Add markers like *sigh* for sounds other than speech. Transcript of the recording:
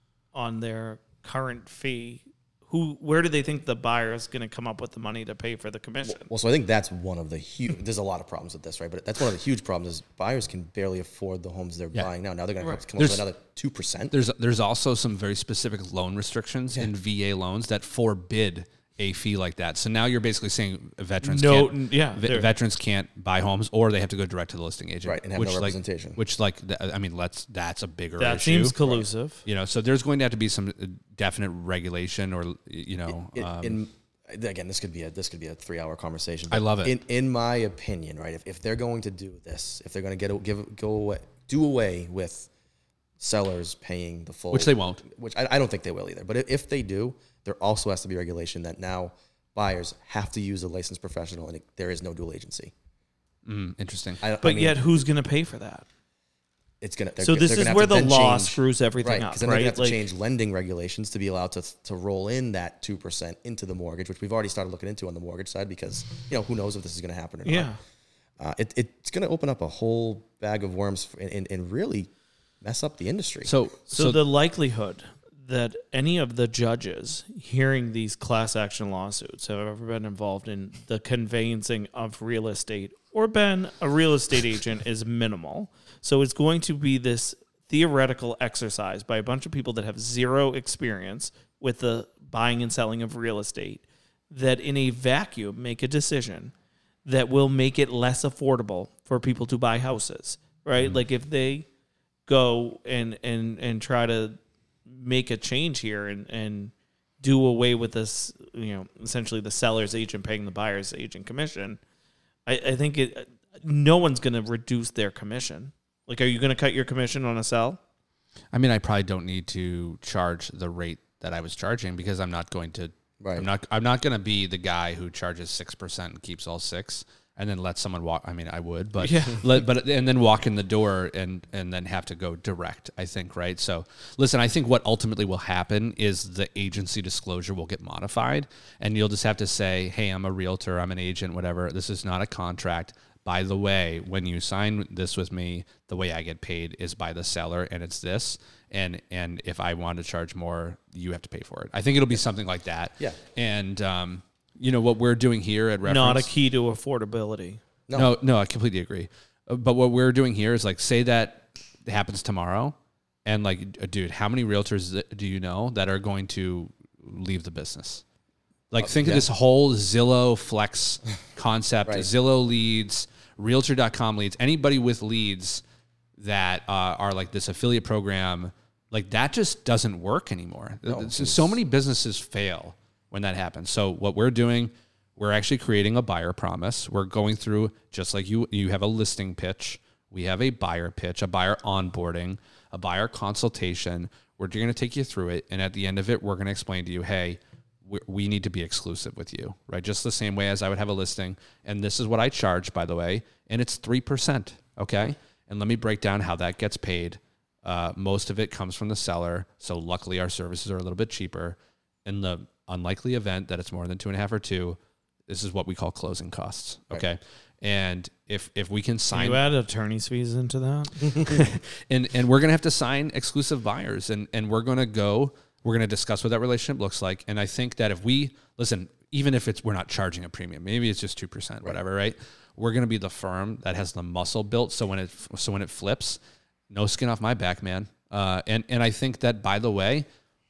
on their current fee. Who? Where do they think the buyer is going to come up with the money to pay for the commission? Well, so I think that's one of the huge. There's a lot of problems with this, right? But that's one of the huge problems is buyers can barely afford the homes they're buying now. Now they're going to come up There's- with another two percent. there's there's also some very specific loan restrictions in VA loans that forbid a fee like that. So now you're basically saying veterans No, can't, n- yeah, ve- they're- veterans can't buy homes or they have to go direct to the listing agent, Right, and have no representation. Like, which like th- I mean, let's that's a bigger That issue. seems collusive. you know, so there's going to have to be some uh, definite regulation or you know, in, um, in again, this could be a this could be a three hour conversation. I but love it. In in my opinion, right? If, if they're going to do this, if they're going to get a- give go away, do away with sellers paying the full, which they won't. which I, I don't think they will either. But if, if they do, there also has to be regulation that now buyers have to use a licensed professional, and it, there is no dual agency. Mm, interesting. I, But I mean, yet, who's going to pay for that? it's gonna. they're So go- this they're is gonna have where to the then law change- screws everything right, up, Because then they right? have to Like- change lending regulations to be allowed to to roll in that two percent into the mortgage, which we've already started looking into on the mortgage side because you know who knows if this is going to happen or Yeah. not. Uh, it, it's going to open up a whole bag of worms f- and, and, and really mess up the industry. So So, so the likelihood that any of the judges hearing these class action lawsuits have ever been involved in the conveyancing of real estate or been a real estate agent is minimal. So it's going to be this theoretical exercise by a bunch of people that have zero experience with the buying and selling of real estate that in a vacuum make a decision that will make it less affordable for people to buy houses, right? Like if they go and and and try to make a change here and and do away with this, you know, essentially the seller's agent paying the buyer's agent commission. I, I think it, no one's going to reduce their commission. Like, are you going to cut your commission on a sell? I mean, I probably don't need to charge the rate that I was charging because I'm not going to. Right. I'm not. I'm not going to be the guy who charges six percent and keeps all six, and then let someone walk. I mean, I would, but *laughs* let, but and then walk in the door and and then have to go direct. I think right. So listen, I think what ultimately will happen is the agency disclosure will get modified, and you'll just have to say, hey, I'm a realtor, I'm an agent, whatever. This is not a contract. By the way, when you sign this with me, the way I get paid is by the seller, and it's this. And and if I want to charge more, you have to pay for it. I think it'll be something like that. Yeah. And um, you know what we're doing here at reference. Not a key to affordability. no. no, I completely agree. Uh, But what we're doing here is like, say that happens tomorrow, and like, uh, dude, how many realtors th- do you know that are going to leave the business? Like, think of this whole Zillow Flex concept. Right. Zillow leads, Realtor.com leads, anybody with leads that uh, are like this affiliate program, like that just doesn't work anymore. so, so many businesses fail when that happens. So what we're doing, we're actually creating a buyer promise. We're going through just like you. You have a listing pitch. We have a buyer pitch, a buyer onboarding, a buyer consultation. We're going to take you through it, and at the end of it, we're going to explain to you, hey, we, we need to be exclusive with you, right? Just the same way as I would have a listing. And this is what I charge, by the way, and it's 3%. Okay. And let me break down how that gets paid. Uh, most of it comes from the seller. So luckily, our services are a little bit cheaper. In the unlikely event that it's more than two and a half or two, this is what we call closing costs. Okay. And if, if we can sign You add attorney's fees into that? and and we're gonna have to sign exclusive buyers and and we're gonna go we're gonna discuss what that relationship looks like and i think that if we listen even if it's we're not charging a premium maybe it's just 2% whatever right we're gonna be the firm that has the muscle built so when it so when it flips no skin off my back man uh, and and i think that by the way